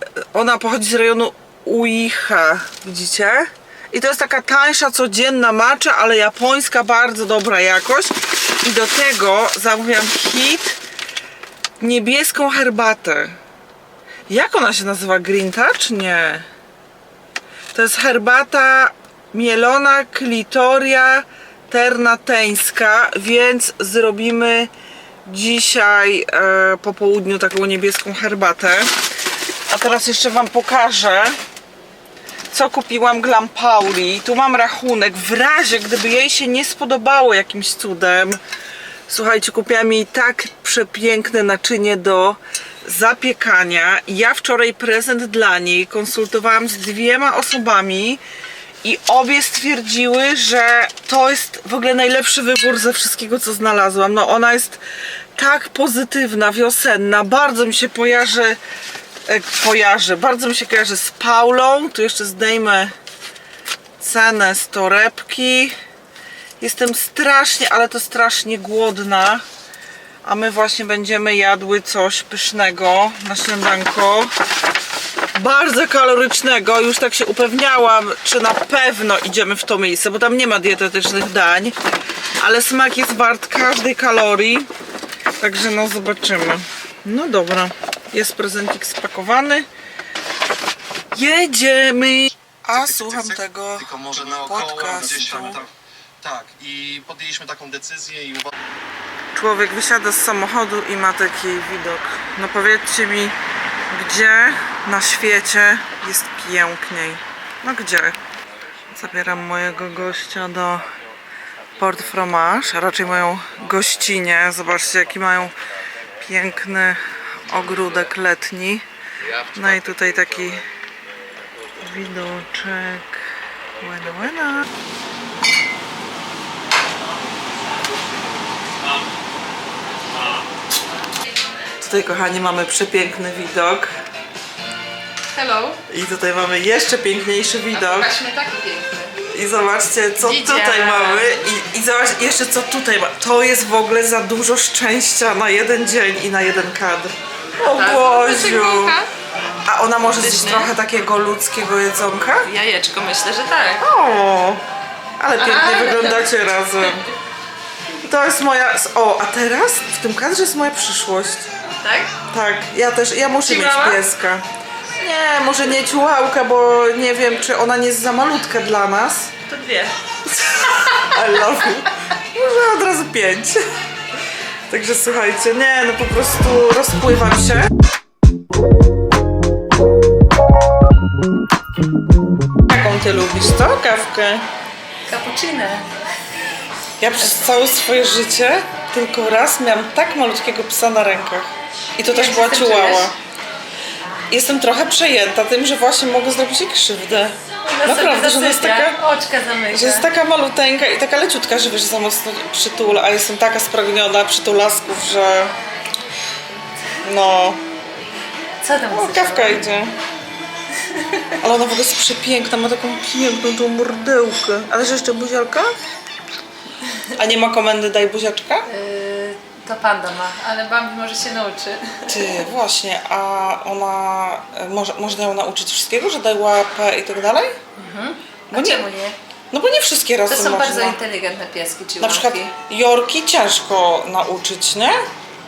ona pochodzi z rejonu Uiha, widzicie? I to jest taka tańsza, codzienna macza, ale japońska, bardzo dobra jakość i do tego zamówiłam hit niebieską herbatę jak ona się nazywa? Green Touch? Nie to jest herbata mielona klitoria ternateńska, więc zrobimy dzisiaj e, po południu taką niebieską herbatę. A teraz jeszcze Wam pokażę, co kupiłam Glam Pauli. Tu mam rachunek. W razie, gdyby jej się nie spodobało jakimś cudem, słuchajcie, kupiłam jej tak przepiękne naczynie do zapiekania. Ja wczoraj prezent dla niej konsultowałam z dwiema osobami i obie stwierdziły, że to jest w ogóle najlepszy wybór ze wszystkiego, co znalazłam. No ona jest tak pozytywna, wiosenna, bardzo mi się kojarzy, e, kojarzy, bardzo mi się kojarzy z Paulą. Tu jeszcze zdejmę cenę z torebki. Jestem strasznie, ale to strasznie głodna. A my właśnie będziemy jadły coś pysznego na śniadanko. Bardzo kalorycznego. Już tak się upewniałam, czy na pewno idziemy w to miejsce, bo tam nie ma dietetycznych dań. Ale smak jest wart każdej kalorii. Także no zobaczymy. No dobra. Jest prezentik spakowany. Jedziemy. A słucham tego podcastu. Tak. I podjęliśmy taką decyzję i uwa- Człowiek wysiada z samochodu i ma taki widok. No powiedzcie mi, gdzie na świecie jest piękniej? No gdzie? Zabieram mojego gościa do Port Fromage, a raczej moją gościnię. Zobaczcie, jaki mają piękny ogródek letni. No i tutaj taki widoczek. Łena, łena. Tutaj, kochani, mamy przepiękny widok. hello. I tutaj mamy jeszcze piękniejszy widok. pokażmy taki piękny. I zobaczcie, co tutaj mamy. I, I zobaczcie jeszcze, co tutaj ma. To jest w ogóle za dużo szczęścia na jeden dzień i na jeden kadr. O Tak, Boziu! A ona może zjeść Pyszny. trochę takiego ludzkiego jedzonka? Jajeczko, myślę, że tak. O, ale pięknie Ale- wyglądacie razem. To jest moja... O, a teraz w tym kadrze jest moja przyszłość. Tak? Tak, ja też, ja muszę Ciłała? mieć pieska. Nie, może nie ciułałka, bo nie wiem, czy ona nie jest za malutka dla nas. To dwie. I love you. Może od razu pięć. Także słuchajcie, nie, no po prostu rozpływam się. Jaką ty lubisz, to? Kawkę? Cappuccino. Ja przez całe swoje życie tylko raz miałam tak malutkiego psa na rękach. I to też była ciułała. Jestem trochę przejęta tym, że właśnie mogę zrobić jej krzywdę. Naprawdę, że ona jest taka... Oczka zamyka. Że jest taka maluteńka i taka leciutka, że wiesz, za mocno przytula, a jestem taka spragniona przytulasków, że no, Co tam o, kawka idzie. Ale ona w ogóle jest przepiękna, ma taką piękną tą mordełkę. Ale że jeszcze buzialka? A nie ma komendy daj buziaczka? Yy, to panda ma, ale Bambi może się nauczy. Ty, właśnie, a ona, e, może, można ją nauczyć wszystkiego, że daj łapę i tak dalej? A Bo nie, czemu nie? no bo nie wszystkie To rasy są można. bardzo inteligentne pieski, czy Na przykład Jorki ciężko nauczyć, nie?